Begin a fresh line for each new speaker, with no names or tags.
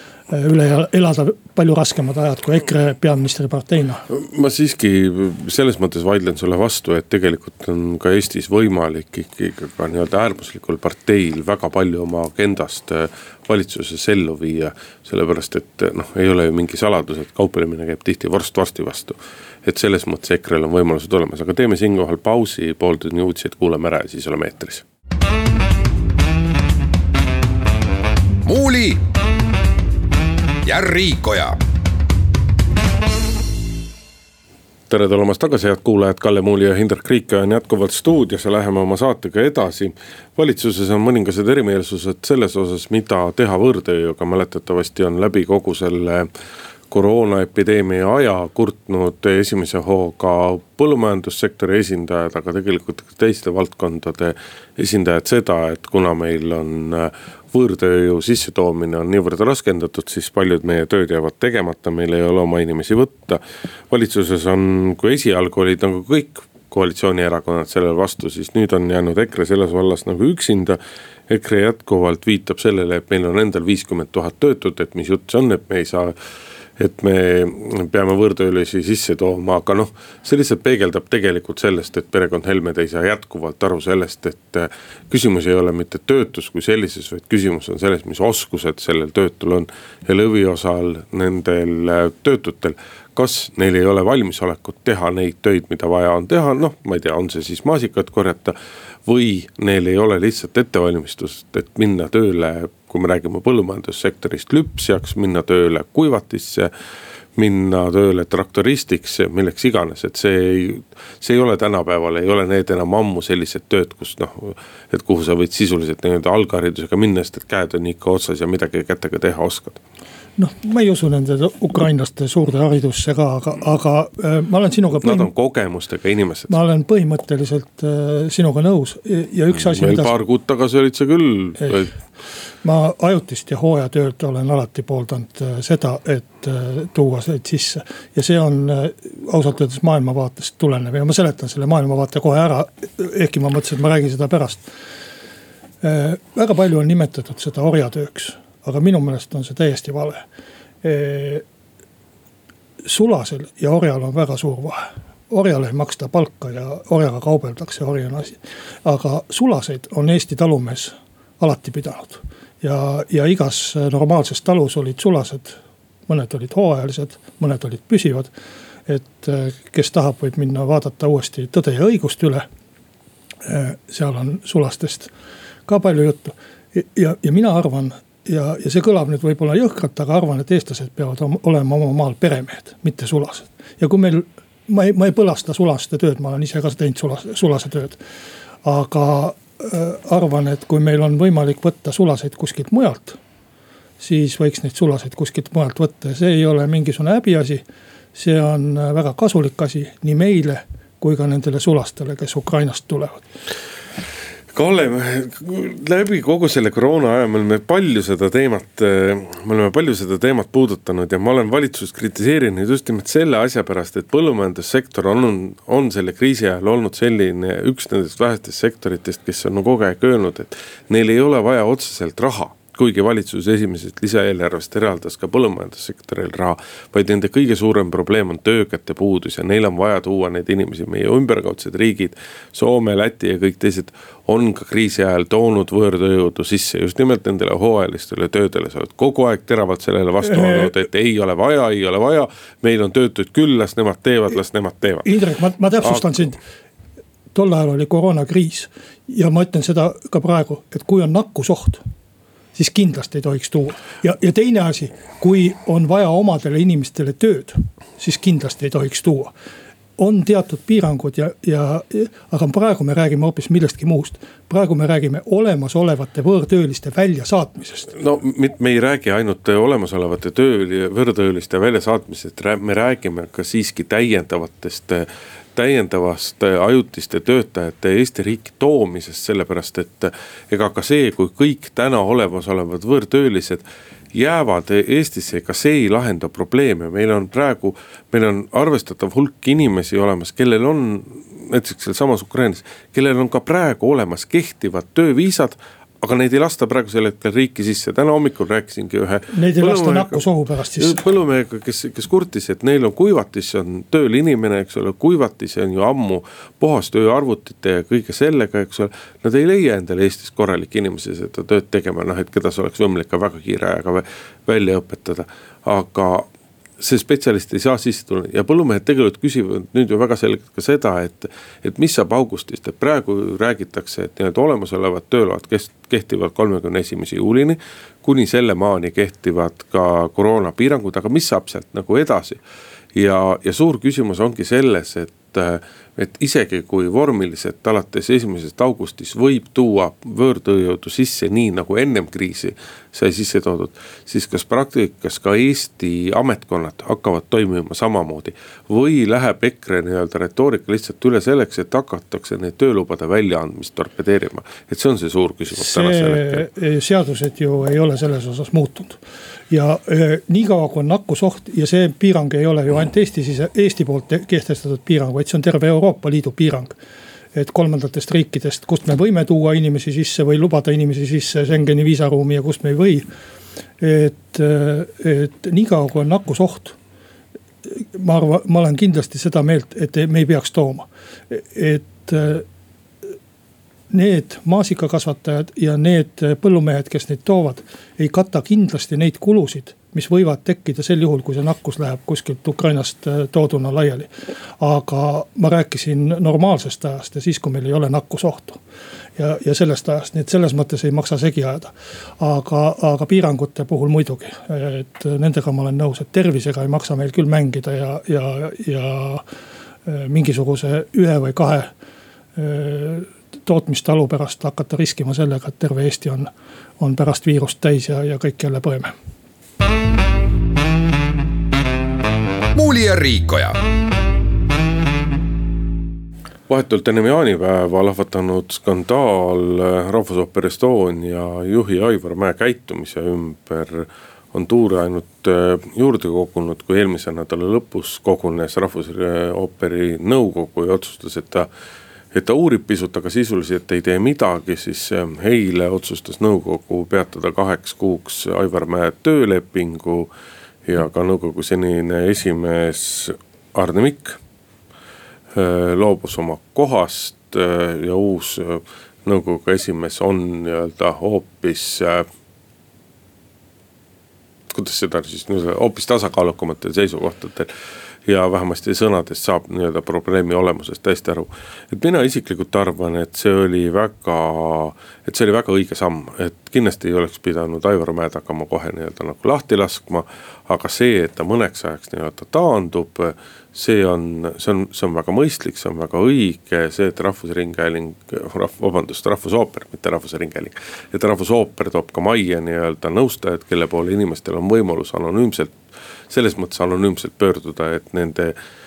üle elada palju raskemad ajad kui EKRE peaministriparteina.
ma siiski selles mõttes vaidlen sulle vastu, et tegelikult on ka Eestis võimalik ikkagi ka nii-öelda äärmuslikul parteil väga palju oma agendast äh, valitsuses ellu viia. sellepärast, et noh, ei ole ju mingi saladus, et kauplemine käib tihti vorst vorsti vastu. et selles mõttes EKRE-l on võimalused olemas, aga teeme siinkohal pausi, pool tunni uudiseid kuulame ära ja siis oleme eetris.
muuli ja Riikoja.
tere tulemast tagasi, head kuulajad, Kalle Muuli ja Hindrek Riikoja on jätkuvalt stuudios ja läheme oma saatega edasi. valitsuses on mõningased erimeelsused selles osas, mida teha võõrtööjõuga, mäletatavasti on läbi kogu selle koroonaepideemia aja kurtnud esimese hooga põllumajandussektori esindajad, aga tegelikult teiste valdkondade esindajad seda, et kuna meil on võõrtööjõu sissetoomine on niivõrd raskendatud, siis paljud meie tööd jäävad tegemata, meil ei ole oma inimesi võtta. valitsuses on, kui esialgu olid nagu kõik koalitsioonierakonnad sellele vastu, siis nüüd on jäänud EKRE selles vallas nagu üksinda. EKRE jätkuvalt viitab sellele, et meil on endal viiskümmend tuhat töötut, et mis jutt see on, et me ei saa et me peame võõrtöölisi sisse tooma, aga noh, see lihtsalt peegeldab tegelikult sellest, et perekond Helmed ei saa jätkuvalt aru sellest, et äh, küsimus ei ole mitte töötus kui sellises, vaid küsimus on selles, mis oskused sellel töötul on. ja lõviosal nendel äh, töötutel, kas neil ei ole valmisolekut teha neid töid, mida vaja on teha, noh, ma ei tea, on see siis maasikat korjata või neil ei ole lihtsalt ettevalmistust, et minna tööle kui me räägime põllumajandussektorist, lüpsjaks, minna tööle kuivatisse minna tööle traktoristiks, milleks iganes, et see ei, see ei ole tänapäeval, ei ole need enam ammu sellised tööd, kus noh. et kuhu sa võid sisuliselt nii-öelda algharidusega minna, sest et käed on ikka otsas ja midagi kätega teha oskad
noh, ma ei usu nende ukrainlaste suurde haridusse ka, aga, aga äh, ma olen sinuga.
Nad on kogemustega inimesed.
ma olen põhimõtteliselt äh, sinuga nõus ja üks asi.
veel mida... paar kuud tagasi olid sa küll
ma ajutist ja hooajatööd olen alati pooldanud äh, seda, et tuua neid sisse. ja see on ausalt öeldes maailmavaatest tulenev ja ma seletan selle maailmavaate kohe ära, ehkki ma mõtlesin, et ma räägin seda pärast. väga palju on nimetatud seda orjatööks, aga minu meelest on see täiesti vale. sulasel ja orjal on väga suur vahe orjale ei maksta palka ja orjaga kaubeldakse, ori on asi. aga sulaseid on Eesti talumees alati pidanud ja, ja igas normaalses talus olid sulased, mõned olid hooajalised, mõned olid püsivad. et eh, kes tahab, võib minna vaadata uuesti Tõde ja õigust üle. Eh, seal on sulastest ka palju juttu ja, ja mina arvan ja, ja see kõlab nüüd võib-olla jõhkralt, aga arvan, et eestlased peavad olema oma maal peremehed, mitte sulased. ja kui meil, ma ei, ma ei põlasta sulaste tööd, ma olen ise ka teinud sulase, sulase tööd. aga Äh, arvan, et kui meil on võimalik võtta sulaseid kuskilt mujalt, siis võiks neid sulaseid kuskilt mujalt võtta ja see ei ole mingisugune häbiasi. see on äh, väga kasulik asi nii meile kui ka nendele sulastele, kes Ukrainast tulevad
Kalle, läbi kogu selle koroona aja me oleme palju seda teemat, me oleme palju seda teemat puudutanud ja ma olen valitsust kritiseerinud just nimelt selle asja pärast, et põllumajandussektor on, on selle kriisi ajal olnud selline üks nendest vähestest sektoritest, kes on kogu aeg öelnud, et neil ei ole vaja otseselt raha kuigi valitsus esimesest lisaeelarvest eraldas ka põllumajandussektoril raha. vaid nende kõige suurem probleem on töökäte puudus ja neil on vaja tuua neid inimesi, meie ümberkaudsed riigid. Soome, Läti ja kõik teised on ka kriisi ajal toonud võõrtööjõudu sisse just nimelt nendele hooajalistele töödele, sa oled kogu aeg teravalt sellele vastu olnud, et ei ole vaja, ei ole vaja. meil on töötuid küll, las nemad teevad, las nemad teevad.
Indrek, ma, ma täpsustan Aga... sind tol ajal oli koroonakriis ja ma ütlen seda ka praegu, et kui on nakkusoht siis kindlasti ei tohiks tuua. ja, ja teine asi, kui on vaja omadele inimestele tööd, siis kindlasti ei tohiks tuua on teatud piirangud ja, ja aga praegu me räägime hoopis millestki muust. praegu me räägime olemasolevate võõrtööliste väljasaatmisest.
no me ei räägi ainult olemasolevate töö, võõrtööliste väljasaatmisest, me räägime ka siiski täiendavatest täiendavast ajutiste töötajate Eesti riiki toomisest, sellepärast et ega ka see, kui kõik täna olemasolevad võõrtöölised jäävad Eestisse, ka see ei lahenda probleeme, meil on praegu, meil on arvestatav hulk inimesi olemas, kellel on näiteks sealsamas Ukrainas, kellel on ka praegu olemas kehtivad tööviisad aga neid ei lasta praegusel hetkel riiki sisse, täna hommikul rääkisingi ühe.
Neid ei lasta nakkusohu pärast sisse.
põllumehega, kes, kes kurtis, et neil on kuivatis, on tööl inimene, eks ole, kuivatis on ju ammu puhas töö arvutite ja kõige sellega, eks ole. Nad ei leia endale Eestis korralikke inimesi seda tööd tegema, noh et keda see oleks võimalik ka väga kiire ajaga välja õpetada, aga see spetsialist ei saa sisse tulla ja põllumehed tegelikult küsivad nüüd ju väga selgelt ka seda, et. et mis saab augustist, et praegu räägitakse, et nii-öelda olemasolevad tööload kehtivad kolmekümne esimese juulini. kuni selle maani kehtivad ka koroonapiirangud, aga mis saab sealt nagu edasi. ja, ja suur küsimus ongi selles, et et isegi kui vormiliselt alates esimesest augustist võib tuua võõrtööjõudu sisse, nii nagu ennem kriisi sai sisse toodud. siis kas praktikas ka Eesti ametkonnad hakkavad toimima samamoodi või läheb EKRE nii-öelda retoorika lihtsalt üle selleks, et hakatakse neid töölubade väljaandmist torpedeerima. et see on see suur küsimus tänasel
hetkel. seadused ju ei ole selles osas muutunud ja äh, niikaua kui on nakkusoht ja see piirang ei ole ju ainult Eesti sise, Eesti poolt kehtestatud piirang, vaid see on terve Euroopa Liidu piirang. et kolmandatest riikidest, kust me võime tuua inimesi sisse või lubada inimesi sisse Schengeni viisaruumi ja kust me ei või. et, et niikaua kui on nakkusoht ma arvan, ma olen kindlasti seda meelt, et me ei peaks tooma, et need maasikakasvatajad ja need põllumehed, kes neid toovad, ei kata kindlasti neid kulusid, mis võivad tekkida sel juhul, kui see nakkus läheb kuskilt Ukrainast tooduna laiali. Aga ma rääkisin normaalsest ajast ja siis, kui meil ei ole nakkusohtu. ja, ja sellest ajast, nii et selles mõttes ei maksa segi ajada. aga, aga piirangute puhul muidugi, et nendega ma olen nõus, et tervisega ei maksa meil küll mängida ja, ja, ja äh, mingisuguse ühe või kahe äh, tootmistalu pärast hakata riskima sellega, et terve Eesti on, on pärast viirust täis ja, ja kõik jälle põeme.
muuli ja Riikoja
vahetult ennem jaanipäeva lahvatanud skandaal Rahvusooper Estonia juhi Aivar Mäe käitumise ümber on tuure ainult äh, juurde kogunud, kui eelmise nädala lõpus kogunes Rahvusooperi nõukogu ja otsustas, et ta et ta uurib pisut, aga sisuliselt ei tee midagi, siis ähm, eile otsustas nõukogu peatada kaheks kuuks Aivar Mäe töölepingu. ja ka nõukogu senine esimees Arne Mikk loobus oma kohast äh, ja uus äh, nõukogu esimees on nii-öelda hoopis kuidas seda siis nii-öelda hoopis tasakaalukamatel seisukohtadel ja vähemasti sõnadest saab nii-öelda probleemi olemusest täiesti aru. et mina isiklikult arvan, et see oli väga, et see oli väga õige samm, et kindlasti ei oleks pidanud Aivar Mäed hakkama kohe nii-öelda nagu lahti laskma. aga see, et ta mõneks ajaks nii-öelda taandub, see on, see on, see on väga mõistlik, see on väga õige, see, et Rahvusringhääling, rahv-, vabandust, Rahvusooper, mitte Rahvusringhääling. et Rahvusooper toob ka majja nii-öelda nõustajad, kelle poole inimestel on võimalus anonüümselt selles mõttes anonüümselt pöörduda, et nende,